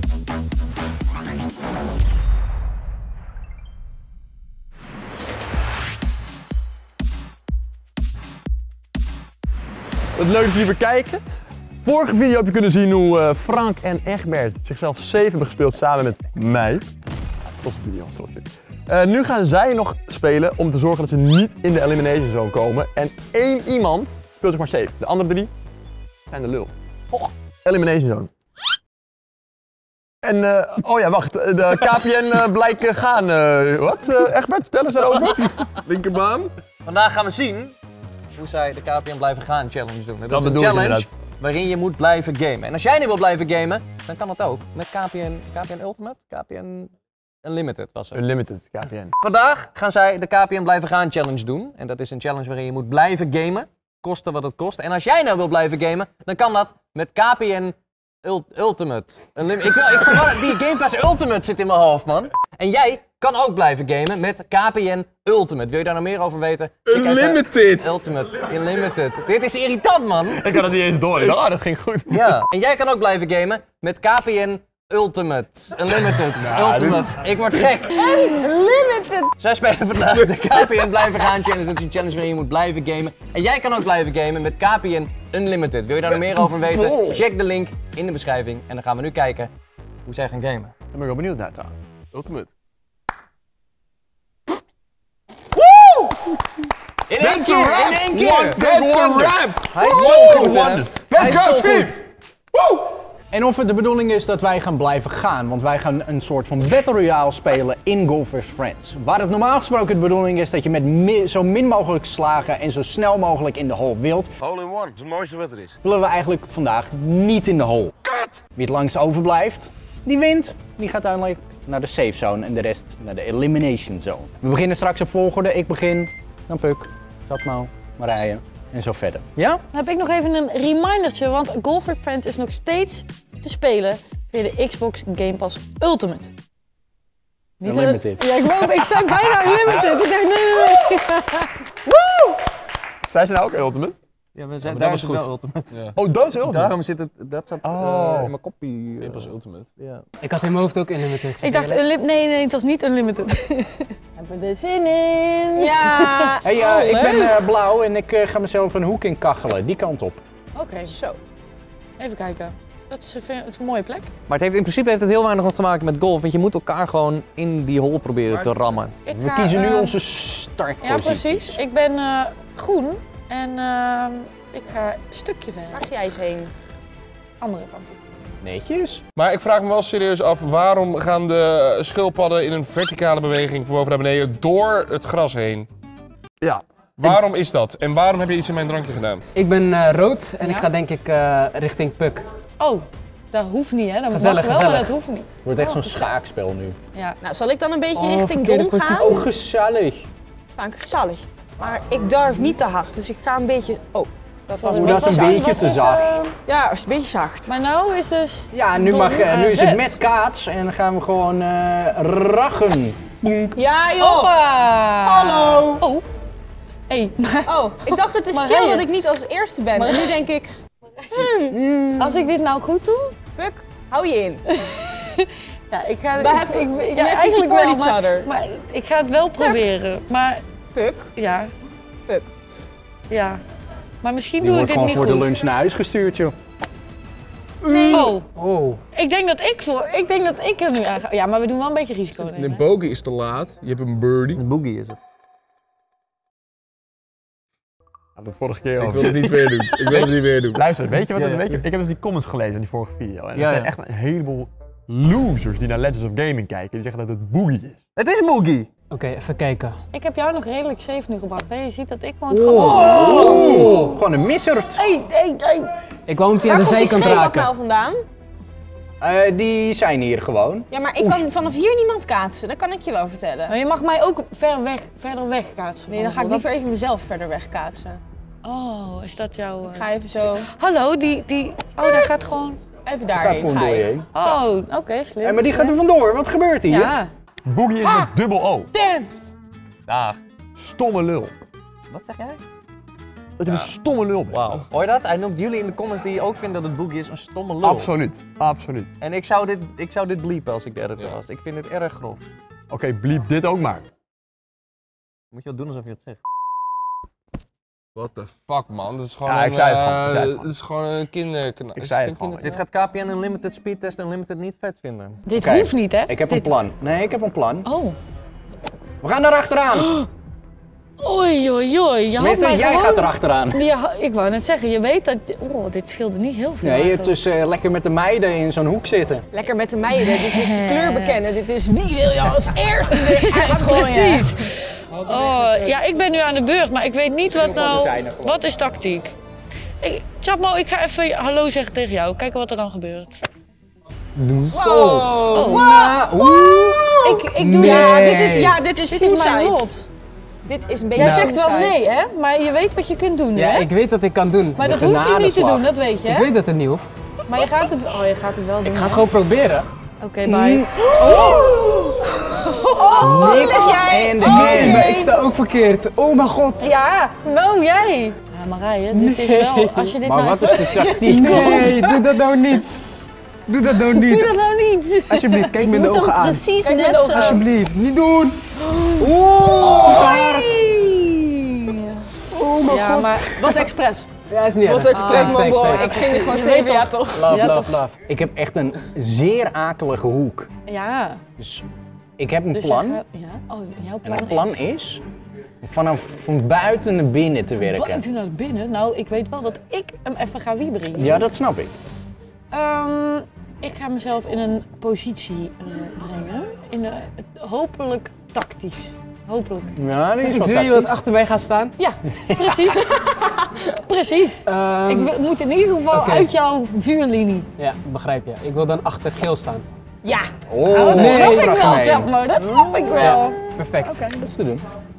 Wat leuk dat jullie weer kijken. Vorige video heb je kunnen zien hoe eh, Frank en Egbert zichzelf safe hebben gespeeld samen met mij. Tot video, tot video. Eh, nu gaan zij nog spelen om te zorgen dat ze niet in de elimination zone komen. En één iemand speelt zich maar safe. De andere drie zijn de lul. Oh, elimination zone. En, eh, oh ja, wacht. De KPN eh, blijkt gaan. eh, wat? Eh, Egbert, vertel eens daarover. Linkerbaan. Vandaag gaan we zien hoe zij de KPN blijven gaan challenge doen. Dat, Dat is een challenge. Waarin je moet blijven gamen. En als jij nu wil blijven gamen, dan kan dat ook. Met KPN, KPN Ultimate, KPN Unlimited was het. Unlimited KPN. Vandaag gaan zij de KPN blijven gaan challenge doen. En dat is een challenge waarin je moet blijven gamen. Kosten wat het kost. En als jij nou wil blijven gamen, dan kan dat met KPN Ul- Ultimate. Unlim- ik wil, ik die Game Pass Ultimate zit in mijn hoofd, man. En jij kan ook blijven gamen met KPN Ultimate. Wil je daar nog meer over weten? Check uit de- Unlimited. Ultimate. Unlimited. Dit is irritant, man. Ik had het niet eens door. Ik dacht, ah, dat ging goed. Ja. En jij kan ook blijven gamen met KPN Ultimate. Unlimited. Ultimate. Ik word gek. Unlimited. Zij spelen vandaag de KPN blijven gaan challenge. Dat is een challenge waarin je moet blijven gamen. En jij kan ook blijven gamen met KPN Unlimited. Wil je daar nog meer over weten? Check de link in de beschrijving. En dan gaan we nu kijken hoe zij gaan gamen. Daar ben ik wel benieuwd naar trouwens. Ultimate. In één keer! In één keer! That's a rap. Hij is zo goed, hè? Let's go, Tweet. En of het de bedoeling is dat wij gaan blijven gaan, want wij gaan een soort van Battle Royale spelen in Golf vs Friends. Waar het normaal gesproken de bedoeling is dat je met mi- zo min mogelijk slagen en zo snel mogelijk in de hole wilt, Hole in one. Dat is het mooiste wat er is. willen we eigenlijk vandaag niet in de hole. Wie het langst overblijft, die wint. Die gaat uiteindelijk naar de safe zone en de rest naar de elimination zone. We beginnen straks op volgorde. Ik begin, dan Puk, Zatmouw, Marije en zo verder. Ja? Dan heb ik nog even een remindertje, want Golf with Friends is nog steeds te spelen via de Xbox Game Pass Ultimate. Niet Unlimited. Ja, ik, wou, ik zei bijna Unlimited. Ik dacht, nee, nee, nee. Zijn ze nou ook Ultimate? Ja, we zijn, dat daar was is het goed. wel Ultimate. Oh, dat is Ultimate? Daarom zit het, dat zat eh, Oh. in mijn kopie. Dit was Ultimate. ja. Ik had in mijn hoofd ook Unlimited. Ik dacht, nee, nee, het was niet Unlimited. Hebben we er zin in? Ja. Hey, eh, Oh, ik ben eh, blauw en ik ga mezelf een hoek in kachelen. Die kant op. Oké, Zo. even kijken. Dat is, een- dat is een mooie plek. Maar het heeft, in principe heeft het heel weinig nog te maken met golf, want je moet elkaar gewoon in die hole proberen te rammen. Ik We ga, kiezen nu onze Ja, startposities. precies. Ik ben eh, groen en ehm, ik ga een stukje verder. Waar ga jij eens heen? Andere kant op. Netjes. Maar ik vraag me wel serieus af, waarom gaan de schildpadden in een verticale beweging van boven naar beneden door het gras heen? Ja. Waarom is dat? En waarom heb je iets in mijn drankje gedaan? Ik ben eh, rood en Ja? ik ga denk ik eh, richting Puk. Oh, dat hoeft niet hè. Dat Gezellig, mag wel, gezellig. maar dat hoeft niet. Het wordt echt zo'n schaakspel nu. Ja. Nou, zal ik dan een beetje Oh, richting Dom gaan? Oh, gezellig. Dank, gezellig. Maar ik durf niet te hard, dus ik ga een beetje... Oh, dat was dat is beetje een beetje te zacht. Ja, is een beetje zacht. maar nou is dus... Ja, nu, mag, eh, nu is het met kaats en dan gaan we gewoon eh rachen. Ja, joh! Hoppa! Hallo! Oh. Hey, Oh, ik dacht het is chill dat ik niet als eerste ben. Maar- En nu denk ik, als ik dit nou goed doe... Puk, hou je in. Ja, ik ga... We ik- have to- ik- we ja, have to eigenlijk support wel, each maar, other. maar ik ga het wel proberen. Maar Puk, ja. Puk. Ja. Maar misschien Die doe ik wordt dit gewoon niet voor de goed. lunch naar huis gestuurd, joh. Oh, Oh. ik denk dat ik voor... Ik denk dat ik er nu aan ga... Ja, maar we doen wel een beetje risico De bogey is te laat. Je hebt een birdie. Een boogie is het. Had het vorige keer Ik al. wil het niet weer doen. Ik wil het niet weer doen. Luister, weet je wat Ja, ja. weet je, ik heb dus die comments gelezen in die vorige video. En er Ja, zijn ja. echt een heleboel losers die naar Legends of Gaming kijken. Die zeggen dat het boogie is. Het is een boogie! Oké, even kijken. Ik heb jou nog redelijk safe nu gebracht. Hè? Je ziet dat ik gewoon... Oh, gewoon een missert. Hey, hey, hey. Ik wou hem via Waar de komt zijkant raken. nou vandaan? Eh, die zijn hier gewoon. Ja, maar ik kan vanaf hier niemand kaatsen. Dat kan ik je wel vertellen. Maar je mag mij ook ver weg, verder weg kaatsen. Nee, dan ga ik liever even mezelf verder weg kaatsen. Oh, is dat jouw... eh, Ik ga even zo, Hallo, die, die... Oh, daar gaat gewoon... even Gaat daarheen. gewoon Ga door je heen. Oh, oké, slim. Hé, maar die gaat er vandoor. Wat gebeurt hier? Ja. Boogie is met dubbel O. Dance! Dag. Stomme lul. Wat zeg jij? Dat je een stomme lul bent. Wauw. Hoor je dat? Hij noemt jullie in de comments die ook vinden dat het Boogie is een stomme lul. Absoluut. Absoluut. En ik zou dit, ik zou dit bliepen als ik de editor Ja. was. Ik vind het erg grof. Oké, bliep dit ook maar. Moet je wel doen alsof je het zegt. What the fuck, man. Dat is gewoon Ja, ik een, zei het gewoon, ik eh, zei het gewoon. Het is gewoon een kinderkanaal. Ik zei een het gewoon. Dit gaat KPN Unlimited speedtest Unlimited niet vet vinden. Dit hoeft niet, hè? Ik heb een plan. Nee, ik heb een plan. Oh. We gaan daar achteraan. Oei, oei, oei. Je had Tenminste, mij jij gewoon... gaat er achteraan. Ja, ik wou net zeggen, je weet dat... Oh, dit scheelde niet heel veel. Nee, het is eh, lekker met de meiden in zo'n hoek zitten. Lekker met de meiden. Dit is kleur bekennen. Dit is wie wil je als eerste eruit gooien. Precies. Oh, ja, ik ben nu aan de beurt, maar ik weet niet wat nou... Wat is tactiek? Ik, Chapmo, ik ga even hallo zeggen tegen jou. Kijken wat er dan gebeurt. Zo. Oh, ik, ik doe... Ja, dit is, ja, dit is Dit is mijn lot. Dit is een beetje Jij zegt wel nee, hè? Maar je weet wat je kunt doen, Ja, hè? ik weet wat ik kan doen. Maar De dat hoef je niet te doen, dat weet je, Ik hè? weet dat het niet hoeft. Maar je gaat het... Oh, je gaat het wel doen, Ik ga hè? het gewoon proberen. Oké, bye. Niks jij- in de oh, game. nee. Ik sta ook verkeerd. Oh mijn god. Ja, no, jij. Ja, Marije, dit is wel... Als je dit Maar nou wat even- is de tactiek? Nee, doe dat nou niet. Doe dat nou Doe niet. dat nou niet. Alsjeblieft, kijk me in de ogen aan. Precies Kijk met net de ogen zo. Alsjeblieft, niet doen. Ja, maar... Was expres. Ja, is niet Was erg. expres, Ah, man, bro. Ik ging er gewoon zeven, ja toch. Love, love, love. Ik heb echt een zeer akelige hoek. Ja. Dus ik heb een Dus plan. jij ja. Oh, jouw En plan, het plan is vanaf van buiten naar binnen te werken. Buiten naar binnen? Nou, ik weet wel dat ik hem even ga wieberen. Ja, dat snap ik. Ehm, ik ga mezelf in een positie eh, brengen. In de, hopelijk tactisch. Hopelijk. Ja, die is wel Zullen jullie wat achter mij gaan staan? Ja, precies. precies. Ehm, Ik moet in ieder geval uit jouw vuurlinie. Ja, begrijp je. Ik wil dan achter geel staan. Ja. Oh, dat nee. snap ik wel. Chapmo. Dat snap ik wel. Ja, perfect. Oké, dat is te doen.